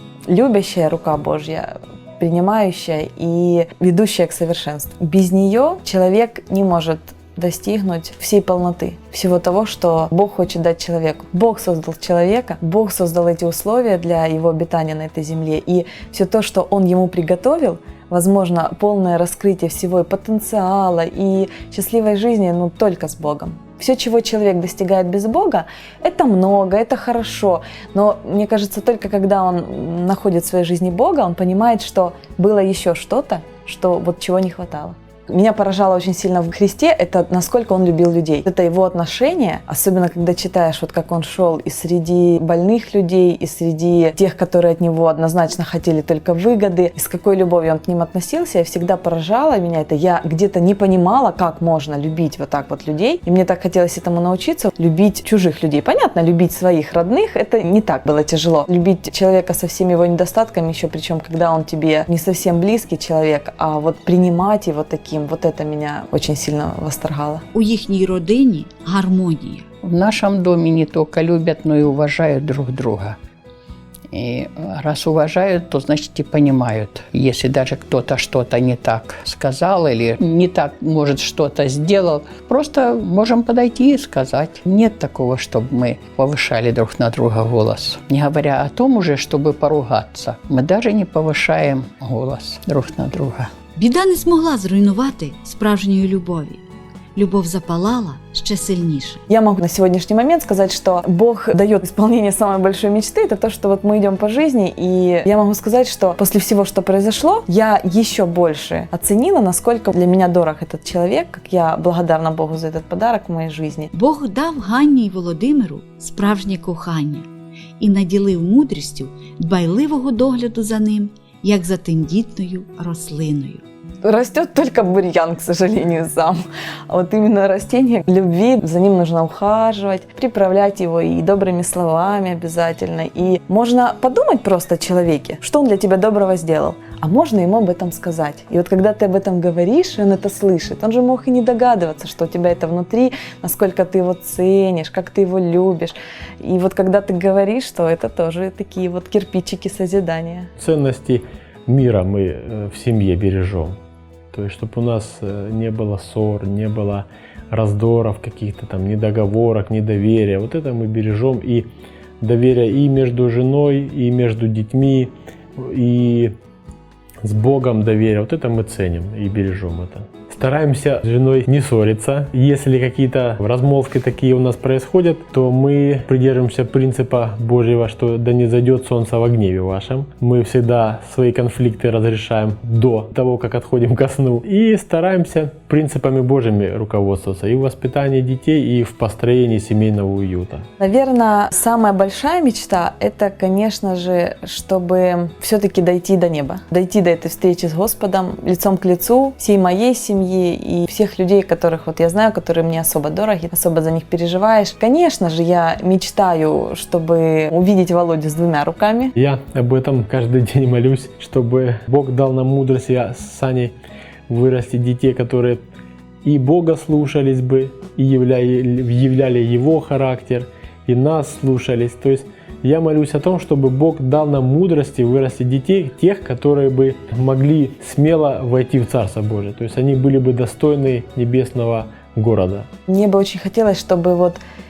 любящая рука Божья, принимающая и ведущая к совершенству. Без нее человек не может достигнуть всей полноты, всего того, что Бог хочет дать человеку. Бог создал человека, Бог создал эти условия для его обитания на этой земле, и все то, что Он ему приготовил, возможно полное раскрытие всего и потенциала и счастливой жизни, ну, только с Богом. Все, чего человек достигает без Бога, это много, это хорошо. Но мне кажется, только когда он находит в своей жизни Бога, он понимает, что было еще что-то, что вот чего не хватало. Меня поражало очень сильно в Христе, это насколько он любил людей. Это его отношение, особенно когда читаешь, вот как он шел и среди больных людей, и среди тех, которые от него однозначно хотели только выгоды, и с какой любовью он к ним относился, я всегда поражала меня это. Я где-то не понимала, как можно любить вот так вот людей, и мне так хотелось этому научиться, любить чужих людей. Понятно, любить своих родных, это не так было тяжело. Любить человека со всеми его недостатками, еще причем, когда он тебе не совсем близкий человек, а вот принимать его таким, многим. Вот это меня очень сильно восторгало. У їхній родине гармония. В нашем доме не только любят, но и уважают друг друга. И раз уважают, то значит и понимают. Если даже кто-то что-то не так сказал или не так, может, что-то сделал, просто можем подойти и сказать. Нет такого, чтобы мы повышали друг на друга голос. Не говоря о том уже, чтобы поругаться. Мы даже не повышаем голос друг на друга. Біда не змогла зруйнувати справжньої любові. Любов запалала ще сильніше. Я можу на сьогоднішній момент сказати, що Бог дає сповнення самой большой мечты. Это то, что вот мы идем по житті, і я можу сказати, що після всього, що произошло, я ще більше оцінила, наскільки для мене дорог этот чоловік, як я благодарна Богу за цей подарок в моїй житті. Бог дав Ганні і Володимиру справжнє кохання і наділив мудрістю дбайливого догляду за ним, як за тендітною рослиною. Растет только бурьян, к сожалению, сам. А вот именно растение любви, за ним нужно ухаживать, приправлять его и добрыми словами обязательно. И можно подумать просто о человеке, что он для тебя доброго сделал, а можно ему об этом сказать. И вот когда ты об этом говоришь, и он это слышит, он же мог и не догадываться, что у тебя это внутри, насколько ты его ценишь, как ты его любишь. И вот когда ты говоришь, что это тоже такие вот кирпичики созидания. Ценности мира мы э, в семье бережем. То есть, чтобы у нас э, не было ссор, не было раздоров каких-то там, недоговорок, недоверия. Вот это мы бережем. И доверие и между женой, и между детьми, и с Богом доверие. Вот это мы ценим и бережем это. Стараемся с женой не ссориться. Если какие-то размолвки такие у нас происходят, то мы придерживаемся принципа Божьего, что да не зайдет солнце во гневе вашем. Мы всегда свои конфликты разрешаем до того, как отходим ко сну. И стараемся принципами Божьими руководствоваться и в воспитании детей, и в построении семейного уюта. Наверное, самая большая мечта – это, конечно же, чтобы все-таки дойти до неба. Дойти до этой встречи с Господом лицом к лицу всей моей семьи и всех людей, которых вот я знаю, которые мне особо дороги, особо за них переживаешь. Конечно же, я мечтаю, чтобы увидеть Володю с двумя руками. Я об этом каждый день молюсь, чтобы Бог дал нам мудрость и с Саней вырастить детей, которые и Бога слушались бы, и являли, являли Его характер, и нас слушались. То есть я молюсь о том, чтобы Бог дал нам мудрости вырастить детей, тех, которые бы могли смело войти в Царство Божие. То есть они были бы достойны небесного города. Мне бы очень хотелось, чтобы вот